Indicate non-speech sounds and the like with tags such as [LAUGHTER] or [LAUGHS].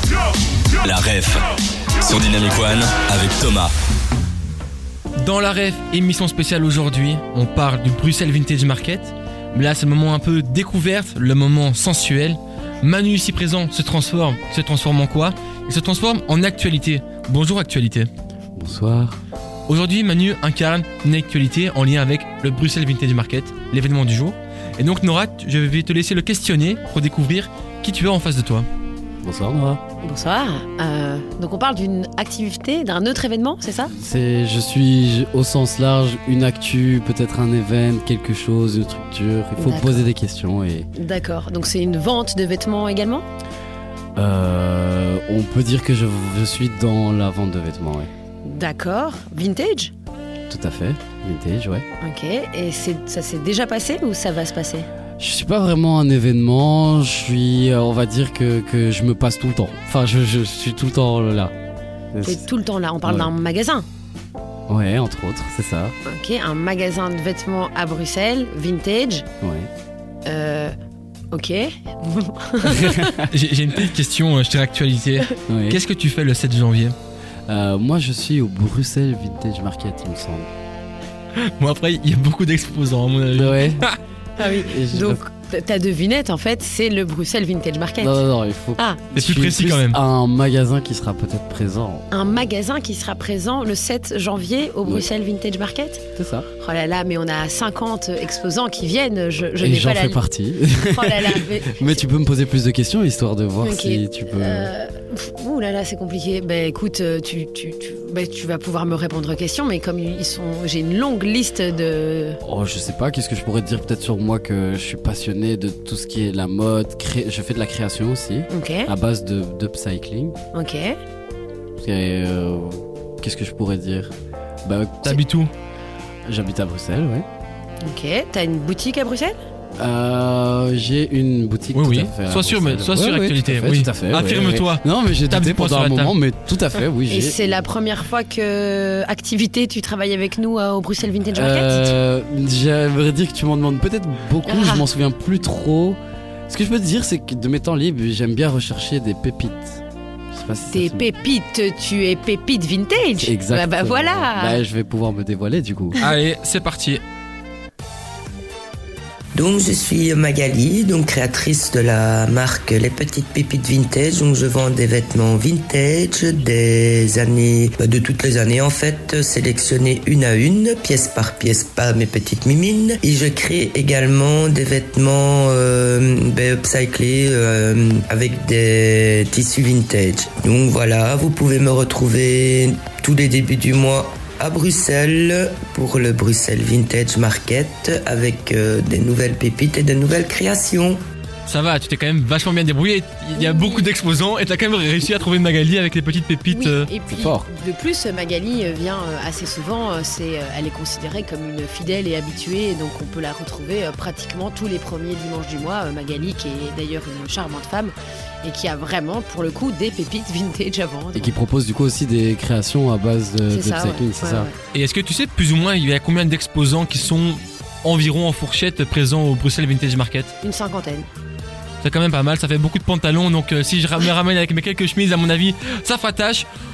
la ref sur Dynamic One avec Thomas. Dans la ref, émission spéciale aujourd'hui, on parle du Bruxelles Vintage Market. Mais Là, c'est le moment un peu découverte, le moment sensuel. Manu, ici présent, se transforme. Se transforme en quoi Il se transforme en actualité. Bonjour, actualité. Bonsoir. Aujourd'hui, Manu incarne une actualité en lien avec le Bruxelles Vintage Market, l'événement du jour. Et donc, Nora, tu- je vais te laisser le questionner pour découvrir qui tu as en face de [LAUGHS] toi. Bonsoir Nora. Bonsoir. Euh, donc on parle d'une activité, d'un autre événement, c'est ça C'est, je suis au sens large une actu, peut-être un événement, quelque chose, une structure. Il faut D'accord. poser des questions et D'accord. Donc c'est une vente de vêtements également euh, on peut dire que je, je suis dans la vente de vêtements. Ouais. D'accord. Vintage Tout à fait. Vintage, ouais. Ok. Et c'est- ça s'est déjà passé ou ça va se passer Je suis pas vraiment un événement. Je suis, euh, on va dire que, que je me passe tout le temps. Enfin, je, je suis tout le temps là. T'es tout le temps là. On parle Ouais. d'un magasin. Ouais, entre autres, c'est ça. Ok. Un magasin de vêtements à Bruxelles, vintage. Ouais. Euh, ok. [LAUGHS] J'ai j'ai une petite question, euh, je dirais actualité. Ouais. Qu'est-ce que tu fais le 7 janvier Euh, moi, je suis au Bruxelles Vintage Market, il me semble. Bon, après, il y a beaucoup d'exposants, à mon avis. Ouais. Ah oui. Et je- Donc t- ta devinette en fait, c'est le Bruxelles Vintage Market. Non, non, non, il faut. Ah, C'est plus Je suis précis quand même. Un magasin qui sera peut-être présent. un magasin qui sera présent le 7 janvier au Ouais. Bruxelles Vintage Market C'est ça. Oh là là, mais on a 50 exposants qui viennent. Je, je Et n'ai j'en pas la fais partie. [LAUGHS] [LAUGHS] Oh là là, mais- Mais tu peux me poser plus de questions histoire de voir Ok. si tu peux. euh, pff, ouh là là, c'est compliqué. Ben écoute, euh, tu, tu, tu, ben, tu vas pouvoir me répondre aux questions, mais comme ils sont, j'ai une longue liste de. Oh, je sais pas. Qu'est-ce que je pourrais te dire peut-être sur moi que je suis passionné de tout ce qui est la mode. cré- Je fais de la création aussi Ok, à base de d'upcycling. ok. Et, euh, Qu'est-ce que je pourrais dire Bah, T'habites où j'habite à Bruxelles, ouais. Ok, t'as une boutique à Bruxelles Euh, j'ai une boutique. Oui, tout oui. à fait à Sois sûr, mais- sois Bruxelles. sûr, Ouais, ouais, actualité, tout à fait, oui. Tout à fait. ouais, Affirme-toi. ouais. Non, mais j'ai Tape douté des points pendant sur un la moment, mais tout à fait, oui. Et j'ai- c'est la première fois que activité tu travailles avec nous euh, au Bruxelles Vintage Market. Euh, J'aimerais dire que tu m'en demandes peut-être beaucoup, Ah. je m'en souviens plus trop. Ce que je peux te dire, c'est que de mes temps libres, j'aime bien rechercher des pépites. Je sais pas si ça T'es te- pépite, tu es pépite vintage. Exactement. Bah, bah voilà. Bah, je vais pouvoir me dévoiler du coup. Allez, c'est parti. Donc je suis Magali, donc créatrice de la marque Les Petites Pépites Vintage. Donc je vends des vêtements vintage des années, bah, de toutes les années en fait, sélectionnés une à une, pièce par pièce par mes petites mimines. Et je crée également des vêtements euh, ben, upcyclés euh, avec des tissus vintage. Donc voilà, vous pouvez me retrouver tous les débuts du mois à Bruxelles pour le Bruxelles Vintage Market avec euh, des nouvelles pépites et des nouvelles créations. Ça va, tu t'es quand même vachement bien débrouillé. Il y a beaucoup d'exposants et t'as quand même réussi à trouver Magali avec les petites pépites. Oui, euh. et puis fort. de plus, Magali euh, vient euh, assez souvent. euh, C'est, euh, elle est considérée comme une fidèle et habituée, et donc on peut la retrouver euh, pratiquement tous les premiers dimanches du mois. Euh, Magali, qui est d'ailleurs une charmante femme et qui a vraiment, pour le coup, des pépites vintage à vendre. Et qui propose du coup aussi des créations à base euh, de C'est ça. d'upcycling, ouais. c'est Ouais, ça. ouais. Et est-ce que tu sais plus ou moins il y a combien d'exposants qui sont environ en fourchette présents au Bruxelles Vintage Market Une cinquantaine. C'est quand même pas mal, ça fait beaucoup de pantalons donc euh, si je me ramène avec mes quelques chemises à mon avis, ça Eh fera tâche.